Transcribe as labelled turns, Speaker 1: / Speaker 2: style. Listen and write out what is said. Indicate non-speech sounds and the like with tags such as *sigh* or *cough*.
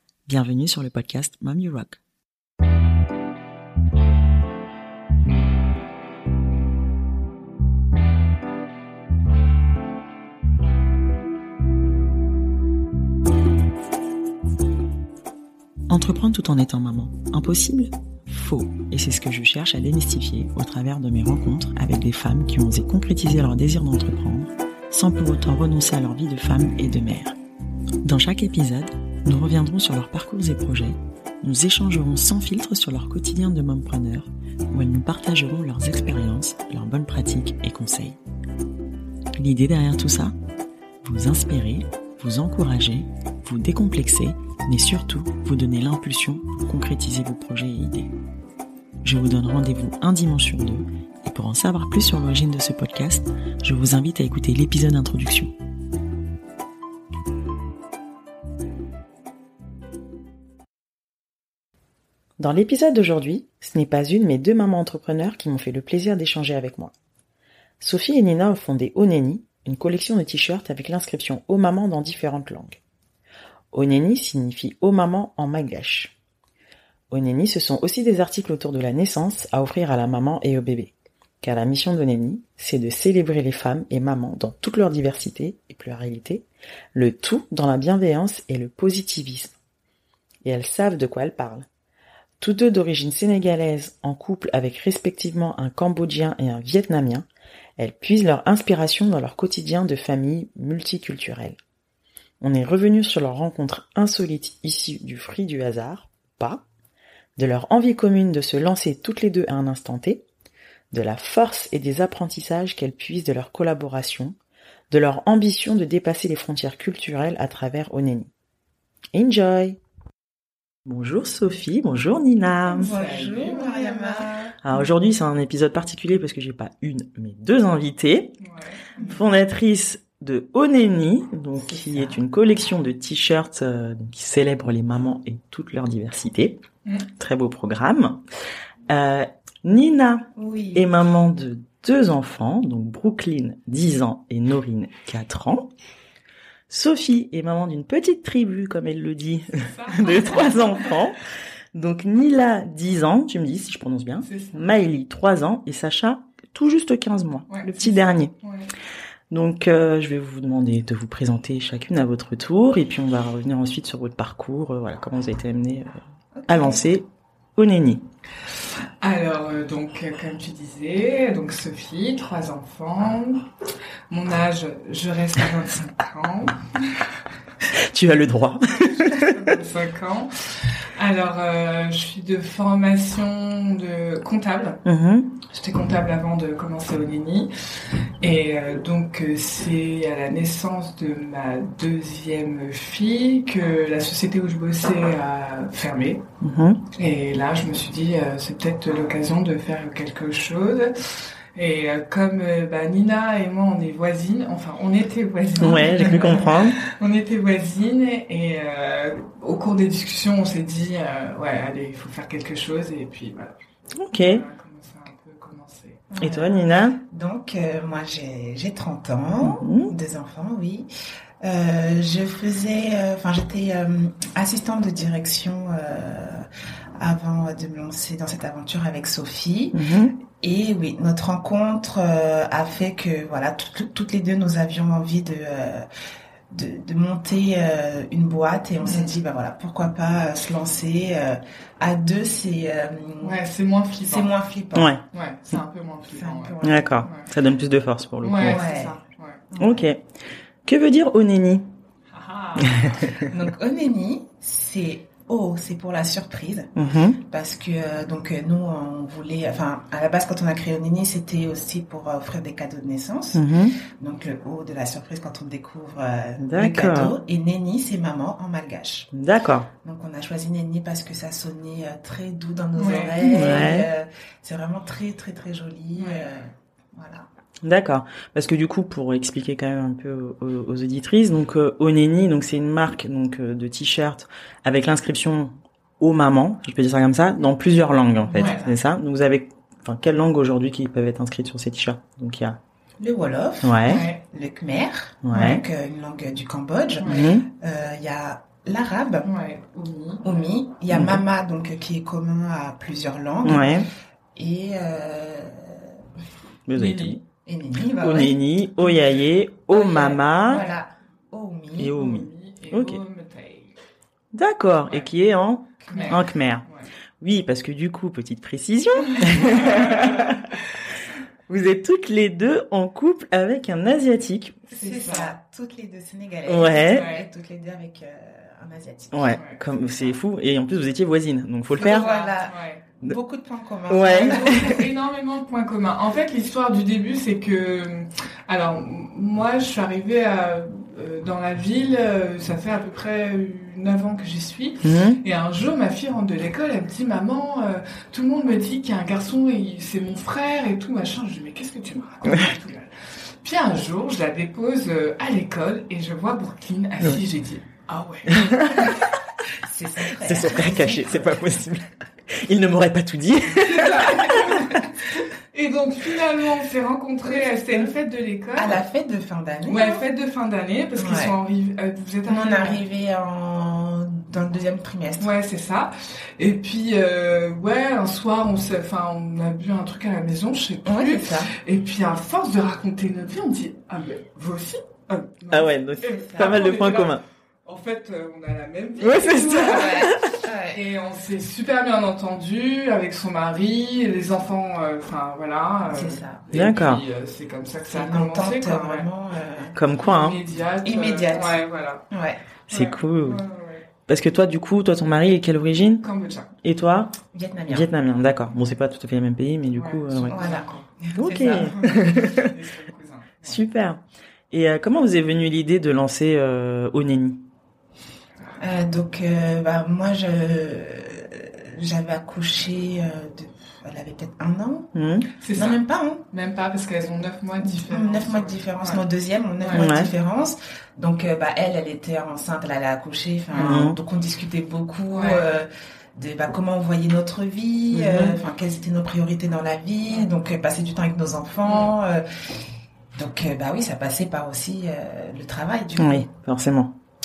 Speaker 1: Bienvenue sur le podcast Mom You Rock. Entreprendre tout en étant maman, impossible Faux. Et c'est ce que je cherche à démystifier au travers de mes rencontres avec des femmes qui ont osé concrétiser leur désir d'entreprendre sans pour autant renoncer à leur vie de femme et de mère. Dans chaque épisode, nous reviendrons sur leurs parcours et projets, nous échangerons sans filtre sur leur quotidien de mompreneur, où elles nous partageront leurs expériences, leurs bonnes pratiques et conseils. L'idée derrière tout ça Vous inspirer, vous encourager, vous décomplexer, mais surtout vous donner l'impulsion pour concrétiser vos projets et idées. Je vous donne rendez-vous un dimanche sur deux, et pour en savoir plus sur l'origine de ce podcast, je vous invite à écouter l'épisode introduction. Dans l'épisode d'aujourd'hui, ce n'est pas une mais deux mamans entrepreneurs qui m'ont fait le plaisir d'échanger avec moi. Sophie et Nina ont fondé Oneni, une collection de t-shirts avec l'inscription Ô maman dans différentes langues. Oneni signifie Ô maman en malgache. Oneni, ce sont aussi des articles autour de la naissance à offrir à la maman et au bébé. Car la mission d'Oneni, c'est de célébrer les femmes et mamans dans toute leur diversité et pluralité, le tout dans la bienveillance et le positivisme. Et elles savent de quoi elles parlent tous deux d'origine sénégalaise, en couple avec respectivement un Cambodgien et un Vietnamien, elles puisent leur inspiration dans leur quotidien de famille multiculturelle. On est revenu sur leur rencontre insolite issue du fruit du hasard, pas, de leur envie commune de se lancer toutes les deux à un instant T, de la force et des apprentissages qu'elles puisent de leur collaboration, de leur ambition de dépasser les frontières culturelles à travers Oneni. Enjoy! Bonjour Sophie, bonjour Nina.
Speaker 2: Bonjour Mariama.
Speaker 1: Alors aujourd'hui c'est un épisode particulier parce que j'ai pas une mais deux invités. Fondatrice de Oneni, donc qui est une collection de t-shirts euh, donc, qui célèbre les mamans et toute leur diversité.
Speaker 2: Mm.
Speaker 1: Très beau programme. Euh, Nina
Speaker 2: Oui. *laughs*
Speaker 1: est maman de deux enfants, donc Brooklyn 10 ans et Norine 4 ans. Sophie est maman d'une petite tribu, comme elle le dit, *laughs* de trois enfants. Donc Nila, 10 ans, tu me dis si je prononce bien.
Speaker 2: C'est ça.
Speaker 1: Maëlie, 3 ans. Et Sacha, tout juste 15 mois,
Speaker 2: Ouais,
Speaker 1: le
Speaker 2: c'est
Speaker 1: petit
Speaker 2: ça.
Speaker 1: dernier.
Speaker 2: Ouais.
Speaker 1: Donc euh, je vais vous demander de vous présenter chacune à votre tour. Et puis on va revenir ensuite sur votre parcours, euh, voilà, comment vous avez été amené euh,
Speaker 2: Ok.
Speaker 1: à lancer au Néni.
Speaker 2: Alors, euh, donc, euh, comme tu disais, donc Sophie, trois enfants. Mon âge, je reste à 25 ans.
Speaker 1: Tu as le droit.
Speaker 2: 25 ans. Alors, euh, je suis de formation de comptable.
Speaker 1: Mhm.
Speaker 2: J'étais comptable avant de commencer au Nini. Et euh, donc, euh, c'est à la naissance de ma deuxième fille que la société où je bossais a fermé.
Speaker 1: Mhm.
Speaker 2: Et là, je me suis dit, euh, c'est peut-être l'occasion de faire quelque chose. Et euh, comme euh, bah, Nina et moi, on est voisines, enfin, on était voisines.
Speaker 1: Ouais, j'ai cru comprendre.
Speaker 2: *laughs* on était voisines et euh, au cours des discussions, on s'est dit, euh, ouais, allez, il faut faire quelque chose. Et puis voilà.
Speaker 1: Ok.
Speaker 2: On a
Speaker 1: Et
Speaker 2: commencé à un peu commencer.
Speaker 1: toi, Nina
Speaker 3: Donc, euh, moi, j'ai j'ai 30 ans,
Speaker 1: Mhm.
Speaker 3: deux enfants, oui. Euh, je faisais, euh, enfin, j'étais euh, assistante de direction euh, avant de me lancer dans cette aventure avec Sophie.
Speaker 1: Mhm.
Speaker 3: Et oui, notre rencontre euh, a fait que, voilà, toutes- toutes les deux, nous avions envie de, euh, de, de monter euh, une boîte et on
Speaker 1: Mhm.
Speaker 3: s'est dit, bah voilà, pourquoi pas euh, se lancer euh, à deux, c'est euh,
Speaker 2: Ouais, c'est moins
Speaker 3: c'est
Speaker 2: flippant.
Speaker 3: moins flippant.
Speaker 1: Ouais,
Speaker 2: Ouais, c'est un peu moins
Speaker 3: C'est un
Speaker 2: flippant.
Speaker 3: peu-
Speaker 2: Ouais,
Speaker 1: d'accord.
Speaker 2: Ouais.
Speaker 1: Ça donne plus de force pour le coup.
Speaker 2: Ouais,
Speaker 3: Ouais.
Speaker 2: c'est ça. Ouais.
Speaker 1: Ok. Que veut dire Oneni
Speaker 2: Ah, ah.
Speaker 3: Donc Oneni, c'est O, c'est pour la surprise,
Speaker 1: Mhm.
Speaker 3: parce que euh, donc euh, nous on voulait, enfin à la base quand on a créé Oneni, c'était aussi pour euh, offrir des cadeaux de naissance.
Speaker 1: Mhm.
Speaker 3: Donc le O de la surprise quand on découvre euh, le
Speaker 1: D'accord.
Speaker 3: cadeau. Et Neni, c'est maman en malgache.
Speaker 1: D'accord.
Speaker 3: Donc on a choisi Neni parce que ça sonnait euh, très doux dans nos
Speaker 2: Ouais.
Speaker 3: oreilles.
Speaker 1: Ouais.
Speaker 3: euh, c'est vraiment très très très joli.
Speaker 2: Ouais.
Speaker 3: euh, voilà.
Speaker 1: D'accord. Parce que du coup, pour expliquer quand même un peu aux, aux auditrices, donc euh, Oneni, donc c'est une marque donc euh, de t-shirt avec l'inscription aux mamans, je peux dire ça comme ça, dans plusieurs langues en fait,
Speaker 2: Ouais.
Speaker 1: c'est ça. Donc vous avez, enfin, quelles langues aujourd'hui qui peuvent être inscrites sur ces t-shirts Donc il y a.
Speaker 3: Le Wolof,
Speaker 1: Ouais.
Speaker 2: Ouais.
Speaker 3: le Khmer,
Speaker 1: Ouais.
Speaker 3: donc euh, une langue du Cambodge.
Speaker 2: Ouais.
Speaker 3: Euh, Il il y a l'arabe,
Speaker 2: Ouais, oui.
Speaker 3: Omi, il y a
Speaker 1: Mhm.
Speaker 3: Mama, donc, qui est commun à plusieurs langues,
Speaker 1: Mmh. Ouais.
Speaker 3: et, euh,
Speaker 1: Vous avez tout dit.
Speaker 2: Lily.
Speaker 3: et Nini, bah ouais.
Speaker 1: Oneni, Oyaye, Omama.
Speaker 3: Voilà, Omi.
Speaker 1: Et Omi.
Speaker 2: Et
Speaker 1: Ok.
Speaker 2: Ometai.
Speaker 1: D'accord. Et qui est en,
Speaker 2: Khmer.
Speaker 1: en Khmer.
Speaker 2: Ouais.
Speaker 1: Oui, parce que du coup, petite précision. Vous êtes toutes les deux en couple avec un Asiatique.
Speaker 3: C'est ça. toutes les deux sénégalaises.
Speaker 1: Ouais.
Speaker 3: Et toutes les deux avec euh, un asiatique.
Speaker 1: Ouais. Comme c'est fou. Et en plus, vous étiez voisines. Donc, faut le faire.
Speaker 3: Voilà.
Speaker 2: Ouais.
Speaker 3: Beaucoup de points communs.
Speaker 1: Ouais.
Speaker 2: Donc, *laughs* énormément de points communs. En fait, l'histoire du début, c'est que, alors, m- moi, je suis arrivée à, euh, dans la ville, euh, ça fait à peu près 9 ans que j'y suis.
Speaker 1: Mhm.
Speaker 2: Et un jour, ma fille rentre de l'école, elle me dit Maman, euh, tout le monde me dit qu'il y a un garçon, et il- c'est mon frère et tout, machin. Je lui dis Mais qu'est-ce que tu me racontes et tout, là. Puis un jour, je la dépose euh, à l'école et je vois Brooklyn assise. J'ai dit Ah ouais.
Speaker 3: C'est son
Speaker 1: *laughs*
Speaker 3: frère.
Speaker 1: C'est son frère caché. C'est pas possible. *laughs* Il ne m'aurait pas tout dit.
Speaker 2: Et donc finalement, on s'est rencontrés, euh, c'était une fête de l'école.
Speaker 3: À la fête de fin d'année.
Speaker 2: Ouais, fête de fin d'année, parce qu'ils
Speaker 3: Ouais.
Speaker 2: sont arrivés. euh, vous êtes
Speaker 3: On en est
Speaker 2: arrivés-
Speaker 3: arrivé en... dans le deuxième trimestre.
Speaker 2: Ouais, c'est ça. Et puis, euh, ouais, un soir, on s'est, enfin, on a bu un truc à la maison, je sais plus.
Speaker 3: Ouais, c'est *laughs* ça.
Speaker 2: Et puis à force de raconter notre vie, on dit ah mais vous aussi. Ah, non.
Speaker 1: Ah ouais, donc,
Speaker 2: Et
Speaker 1: pas mal de
Speaker 2: on
Speaker 1: points
Speaker 2: était là,
Speaker 1: communs.
Speaker 2: En fait, euh, on a la même vie.
Speaker 1: Ouais, c'est ça.
Speaker 3: Ouais.
Speaker 2: *laughs* Et on s'est super bien entendu avec son mari, les enfants, euh, enfin voilà. euh,
Speaker 3: C'est ça.
Speaker 2: et
Speaker 1: D'accord.
Speaker 2: puis, euh, c'est comme ça que
Speaker 3: C'est
Speaker 2: ça a
Speaker 3: une
Speaker 2: commencé.
Speaker 3: entente
Speaker 2: Quoi, ouais.
Speaker 3: vraiment. euh,
Speaker 1: Comme quoi, hein.
Speaker 2: Immédiate. euh,
Speaker 3: Immédiate.
Speaker 2: ouais, voilà.
Speaker 3: Ouais.
Speaker 1: C'est
Speaker 2: Ouais.
Speaker 1: cool.
Speaker 2: Ouais, ouais, ouais.
Speaker 1: Parce que toi, du coup, toi, ton mari est quelle origine
Speaker 2: Cambodgien.
Speaker 1: Et toi
Speaker 3: Vietnamien.
Speaker 1: Vietnamien, d'accord. Bon, c'est pas tout à fait le même pays, mais du
Speaker 2: Ouais,
Speaker 1: coup, euh,
Speaker 2: son
Speaker 1: ouais.
Speaker 2: cousin, quoi.
Speaker 1: Ok,
Speaker 3: C'est ça. *laughs*
Speaker 2: Et son cousin. Ouais.
Speaker 1: super. Et euh, comment vous est venue l'idée de lancer euh, Oneni
Speaker 3: Euh, donc, euh, bah, moi, je j'avais accouché. euh, de... Elle avait peut-être un an.
Speaker 1: Hmm
Speaker 2: C'est ça.
Speaker 3: Non, même pas, hein.
Speaker 2: Même pas parce qu'elles ont 9 mois de différence.
Speaker 3: 9 mois de différence,
Speaker 2: Ouais.
Speaker 3: mon deuxième, mon 9
Speaker 2: Ouais.
Speaker 3: mois de
Speaker 1: Ouais.
Speaker 3: différence. Donc, euh, bah, elle, elle était enceinte, elle allait accoucher. Enfin,
Speaker 1: Mhm.
Speaker 3: Donc, on discutait beaucoup
Speaker 2: Ouais.
Speaker 3: euh, de bah, comment on voyait notre vie,
Speaker 1: Mhm.
Speaker 3: euh, enfin, quelles étaient nos priorités dans la vie. Donc, euh, passer du temps avec nos enfants. euh, donc, euh, bah oui, ça passait par aussi euh, le travail, du coup.
Speaker 1: Oui, forcément.